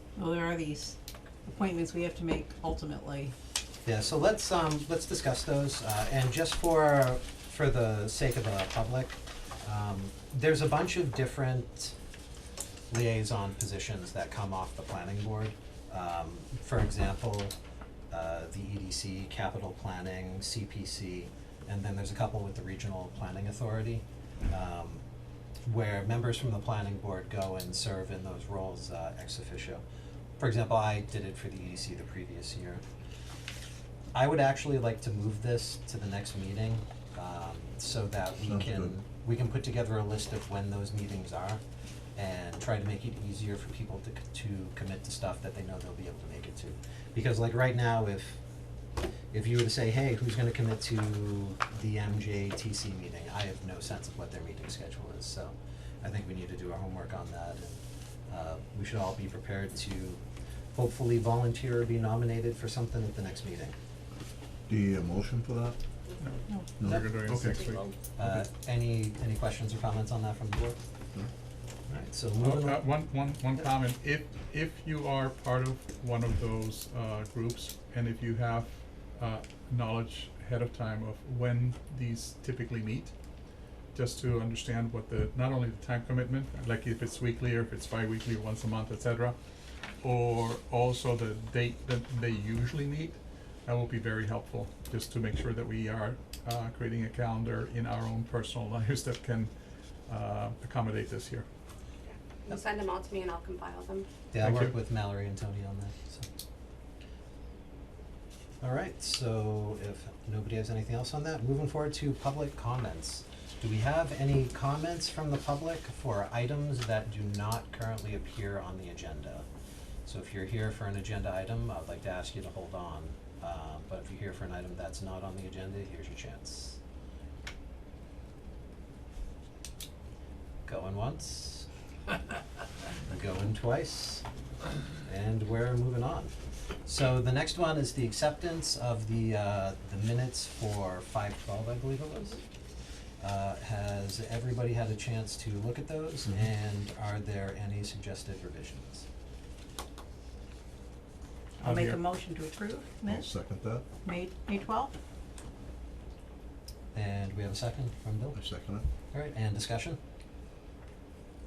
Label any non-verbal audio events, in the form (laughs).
Well, there are these appointments we have to make ultimately. Yeah, so let's, um, let's discuss those, uh, and just for, for the sake of the public, um, there's a bunch of different liaison positions that come off the planning board. Um, for example, uh, the EDC, capital planning, CPC, and then there's a couple with the regional planning authority. Um, where members from the planning board go and serve in those roles, uh, ex officio. For example, I did it for the EDC the previous year. I would actually like to move this to the next meeting, um, so that we Sounds can, good. we can put together a list of when those meetings are and try to make it easier for people to, c- to commit to stuff that they know they'll be able to make it to. Because like right now, if, if you were to say, hey, who's gonna commit to the MJTC meeting, I have no sense of what their meeting schedule is, so I think we need to do our homework on that and, uh, we should all be prepared to hopefully volunteer or be nominated for something at the next meeting. Do you need a uh, motion for that? No. No? We're gonna do it Okay. next week. Uh, any, any questions or comments on that from the board? No? Alright, so Uh, moving uh, on. One, one, one Yeah. comment, if, if you are part of one of those, uh, groups, and if you have, uh, knowledge ahead of time of when these typically meet, just to understand what the, not only the time commitment, like if it's weekly, or if it's bi-weekly, or once a month, et cetera, or also the date that they usually meet, that will be very helpful, just to make sure that we are, uh, creating a calendar in our own personal (laughs) lives that can, uh, accommodate this here. You send them all to me and I'll compile them. Yeah, I Thank worked you. with Mallory and Tony on that, so. Alright, so if nobody has anything else on that, moving forward to public comments. Do we have any comments from the public for items that do not currently appear on the agenda? So if you're here for an agenda item, I'd like to ask you to hold on, uh, but if you're here for an item that's not on the agenda, here's your chance. Going once. Going twice. And we're moving on. So the next one is the acceptance of the, uh, the minutes for five twelve, I believe it was. Uh, has everybody had a chance to look at those Mhm. and are there any suggested revisions? I'll I'm make a here. motion to approve I'll minutes, second that. May, May twelfth. And we have a second from Bill. I second it. Alright, and discussion?